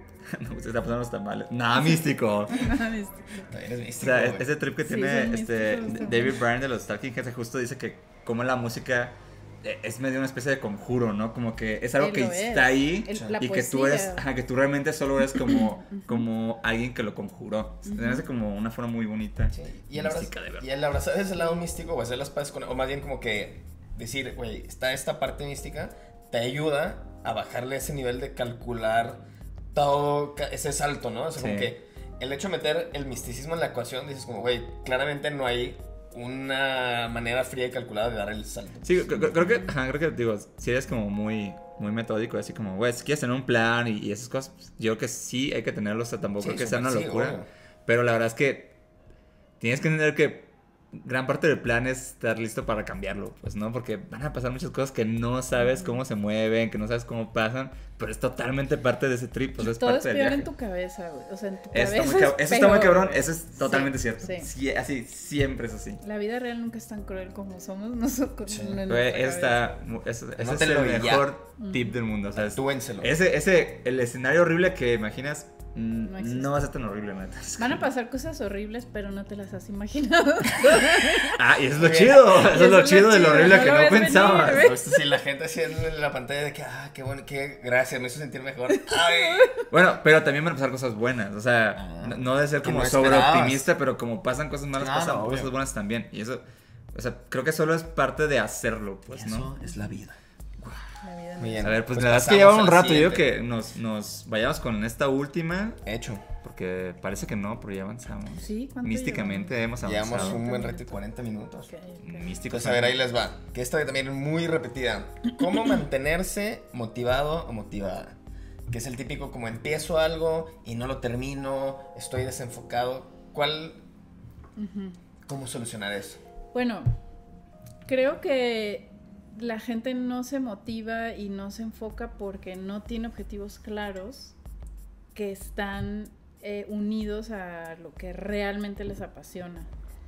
me gusta, está pasando los tamales. Nada místico. Este, Eres O místico, sea, güey. ese trip que Sí, tiene este, David Byrne de los Talking Heads justo dice que como la música eh, es medio una especie de conjuro, ¿no? Como que es algo que es. está ahí El- y que tú eres, ajá, que tú realmente solo eres como, como alguien que lo conjuró. Se me hace como una forma muy bonita. Sí, Y el, abra- mística de ver. y el abrazar ese lado místico o hacer las paces con... O más bien como que decir, güey, está esta parte mística, te ayuda a bajarle ese nivel de calcular todo ese salto, ¿no? O sea, como que el hecho de meter el misticismo en la ecuación, dices como, güey, claramente no hay una manera fría y calculada de dar el salto. Sí, cre- cre- creo que, ajá, creo que, digo, si eres como muy, muy metódico, así como, güey, si quieres tener un plan y, y esas cosas, pues, yo creo que sí hay que tenerlo, o sea, tampoco Sí, creo que sea una sí, locura. Pero la verdad es que tienes que entender que gran parte del plan es estar listo para cambiarlo, pues, ¿no? Porque van a pasar muchas cosas que no sabes cómo se mueven, que no sabes cómo pasan, pero es totalmente parte de ese trip, o sea, es Todo es parte del peor viaje. en tu cabeza, güey. O sea, en tu Eso cabeza. está, muy, cab- es eso está muy cabrón, eso es totalmente Sí, cierto. sí. Sí, así, siempre es así. La vida real nunca es tan cruel como somos nosotros. Sí. eso- ese es Anótenlo el y ya. mejor tip del mundo, o sea, es- ese, ese, el escenario horrible que imaginas, No no, va a ser tan horrible, neta. Van a pasar cosas horribles, pero no te las has imaginado. Ah, y eso es lo chido, eso es lo chido de lo horrible no que lo no pensabas. esto sí, la gente así en la pantalla de que, ah, qué bueno, qué gracias, me hizo sentir mejor. Ay. Bueno, pero también van a pasar cosas buenas, o sea, Ah, no- no de ser como no sobre esperabas. optimista, pero como pasan cosas malas, Claro, pasan obvio. cosas buenas también. Y eso, o sea, creo que solo es parte de hacerlo, pues, ¿no? es la vida. Wow, La vida Muy bien. A ver, pues, Pues la verdad es que lleva un rato. Yo digo que nos, nos vayamos con esta última. Hecho. Porque parece que no, pero ya avanzamos. Sí, ¿cuánto Místicamente hemos Llevamos avanzado. un buen reto de 40 minutos. Ok, ok. Místicos. Pues a ver, ahí les va. Que esta también es muy repetida. ¿Cómo mantenerse motivado o motivada? Que es el típico como empiezo algo y no lo termino, estoy desenfocado. ¿Cuál? ¿Cómo solucionar eso? Bueno, creo que la gente no se motiva y no se enfoca porque no tiene objetivos claros que están eh, unidos a lo que realmente les apasiona.